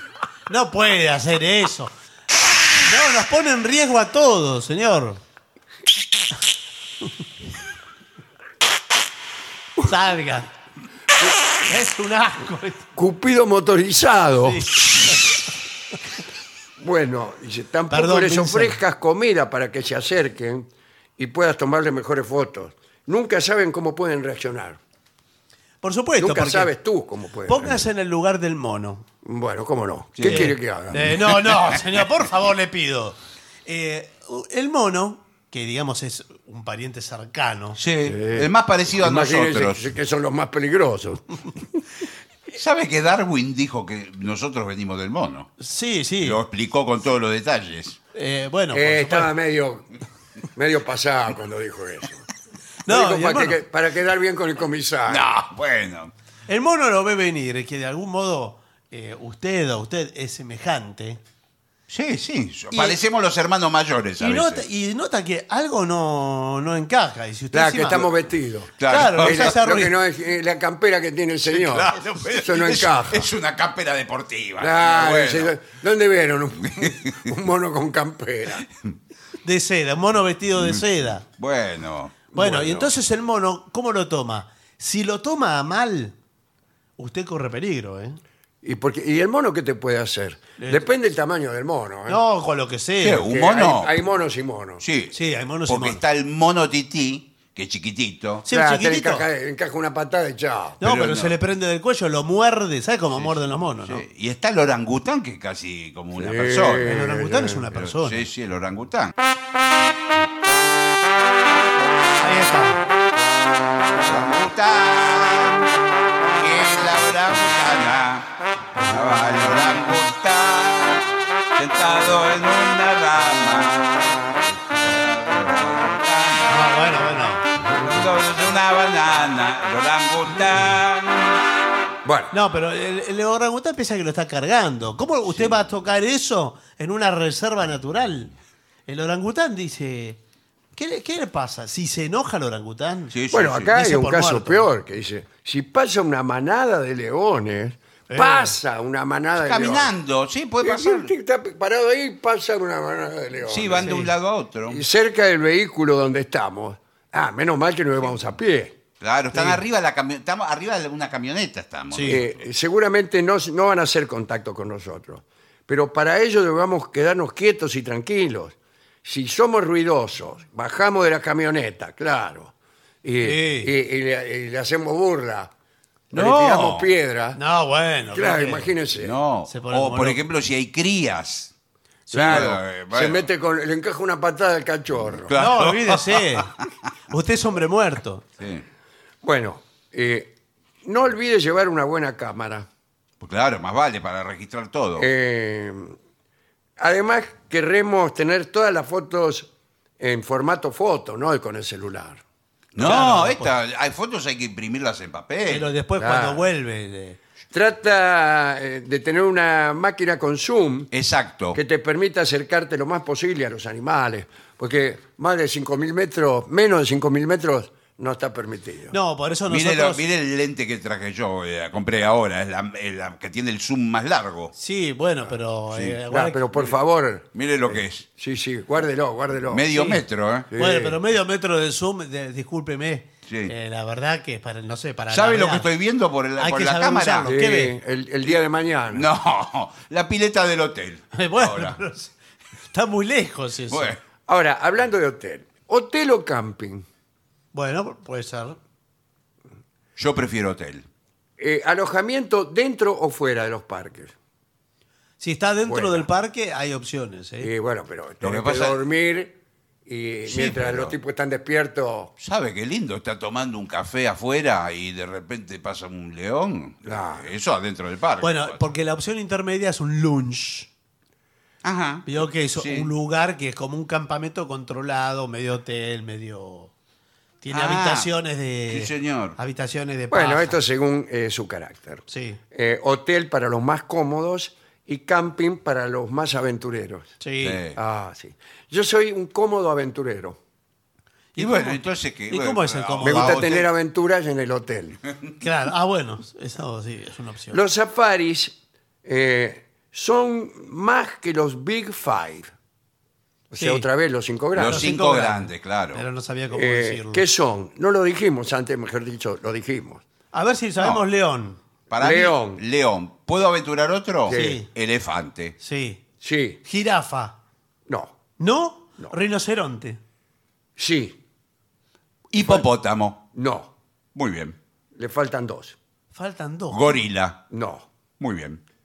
no puede hacer eso. No, nos pone en riesgo a todos, señor. Salga. Es un asco. Cupido motorizado. Bueno, dice, tampoco Perdón, les Vincent. ofrezcas comida para que se acerquen y puedas tomarle mejores fotos. Nunca saben cómo pueden reaccionar. Por supuesto. Nunca porque- sabes tú cómo pueden. Póngase en el lugar del mono. Bueno, cómo no. Sí. ¿Qué quiere que haga? Eh, no, no, señor, por favor, le pido. Eh, el mono, que digamos es un pariente cercano, Sí, el más parecido a Imagínense nosotros. que son los más peligrosos. ¿Sabe que Darwin dijo que nosotros venimos del mono? Sí, sí. Lo explicó con todos los detalles. Eh, bueno, por Eh, supuesto. estaba medio, medio pasado cuando dijo eso. No, Lo dijo y el para, mono. que- para quedar bien con el comisario. No, bueno. el mono lo ve venir, es que de algún modo eh, usted o usted es semejante. Sí, sí. Y- Parecemos los hermanos mayores. A Y nota, veces. y nota que algo no, no encaja. Y si usted Claro, que encima- estamos vestidos. Claro, Claro, Es la- ya se lo arruina. que no es, eh, la campera que tiene el señor. Claro, pero Eso no es- encaja. Es una cápera deportiva. Claro, Bueno, se- ¿Dónde vieron un, un mono con campera? De seda, un mono vestido Mm. de seda. bueno. Bueno, y entonces el mono, ¿cómo lo toma? Si lo toma a mal, usted corre peligro, ¿eh? ¿Y, porque, ¿Y el mono qué te puede hacer? Depende del tamaño del mono. Ah. ¿eh? No, con lo que sea. Sí, Que un mono. Hay, hay monos y monos. Sí, Sí, hay monos y Porque monos. está el mono tití, que es chiquitito. Sí, un Claro, te le chiquitito. encaja, encaja una patada y chao. No, pero, pero no. se le prende del cuello, lo muerde. ¿Sabe cómo muerden los monos, no? Sí, Y está el orangután, que es casi como una Sí. El persona. orangután es una persona. Sí, sí, el orangután. Ahí está. orangután, que es la orangutana, estaba el orangután sentado en una rama, Ah, bueno, bueno. fruto de una banana, el orangután. Bueno, No, pero el, el orangután piensa que lo está cargando. ¿Cómo usted va a tocar eso en una reserva natural? El orangután dice... ¿Qué le, qué le pasa? Si se enoja el orangután... Sí, sí, bueno sí. acá hay Dice un por caso muerto. peor que dice, si pasa una manada de leones, Eh. pasa una manada de leones. Caminando, sí, puede Y pasar. usted está parado ahí, pasa una manada de leones. Sí, van de un lado a otro. Y cerca del vehículo donde estamos. Ah, menos mal que no íbamos a pie. Claro, están arriba de la camio- estamos arriba de una camioneta estamos. Sí. Eh, seguramente no, no van a hacer contacto con nosotros. Pero para ello debemos quedarnos quietos y tranquilos. Si somos ruidosos, bajamos de la camioneta, claro. Y, Sí. y- y le, y le hacemos burla. No. No. Le tiramos piedra. No, bueno. claro, creo que- imagínense. No. Se ponen O como por locos. ejemplo, si hay crías. Claro, eh, bueno. se mete con, le encaja una patada al cachorro. No, olvídese. Usted es hombre muerto. Sí. Bueno, eh, no olvides llevar una buena cámara. Pues claro, más vale para registrar todo. Eh, además, querremos tener todas las fotos en formato foto, no con el celular. No, Claro, pues. esta, hay fotos hay que imprimirlas en papel. Pero después Claro. cuando vuelve... le- Trata eh, de tener una máquina con zoom Exacto. que te permita acercarte lo más posible a los animales, porque más de 5.000 metros, menos de 5.000 metros, no está permitido. No, por eso Mire, nosotros... lo- mire el lente que traje yo, eh, la compré ahora, es la, es la que tiene el zoom más largo. Sí, bueno, pero... eh, Ah, guarda- pero por favor, Mire lo que es. sí, sí, guárdelo, guárdelo. Medio metro, ¿eh? Bueno, pero medio metro de zoom, de- discúlpeme. Sí. eh, la verdad que es para, no sé, para. ¿Sabe la lo que verdad. estoy viendo por, el- Hay por que la saber cámara? usarlo. ¿Qué ve? el, el día de mañana. No, la pileta del hotel. Bueno, Ahora. pero está muy lejos eso. Bueno, Bueno, Ahora, hablando de hotel, hotel o camping. puede ser. yo prefiero hotel. Eh, alojamiento dentro o fuera de los parques. Si está dentro Bueno. del parque, hay opciones. ¿eh? Y bueno, pero tenés que, pasa- dormir y Sí, mientras pero- los tipos están despiertos. ¿Sabe qué lindo? Está tomando un café afuera y de repente pasa un león. Claro. Eso adentro del parque. Bueno, porque la opción intermedia es un lunch. Ajá. Vio que es Sí. un lugar que es como un campamento controlado, medio hotel, medio. Tiene Ah, habitaciones de. sí, señor. Habitaciones de. Bueno, paja. esto según eh, su carácter. Sí, Eh, hotel para los más cómodos y camping para los más aventureros. sí. Sí. Ah, sí. Yo soy un cómodo aventurero. Y, ¿Y bueno, cómo- entonces que. y cómo es el cómodo? Me gusta Ah, tener aventuras en el hotel. Claro. Ah, bueno, eso sí es una opción. Los safaris eh, son más que los Big Five. O sea, Sí. otra vez los cinco grandes. Los cinco grandes, claro. Pero no sabía cómo Eh, decirlo. ¿Qué son? No lo dijimos antes, mejor dicho, lo dijimos. A ver si sabemos No. León. Para mí, León. león. ¿Puedo aventurar otro? Sí. Elefante. Sí. Sí, Jirafa. no, ¿No? No. Rinoceronte. sí, Hipopótamo. no. Muy bien. Le faltan dos. Faltan dos. Gorila. No. Muy bien.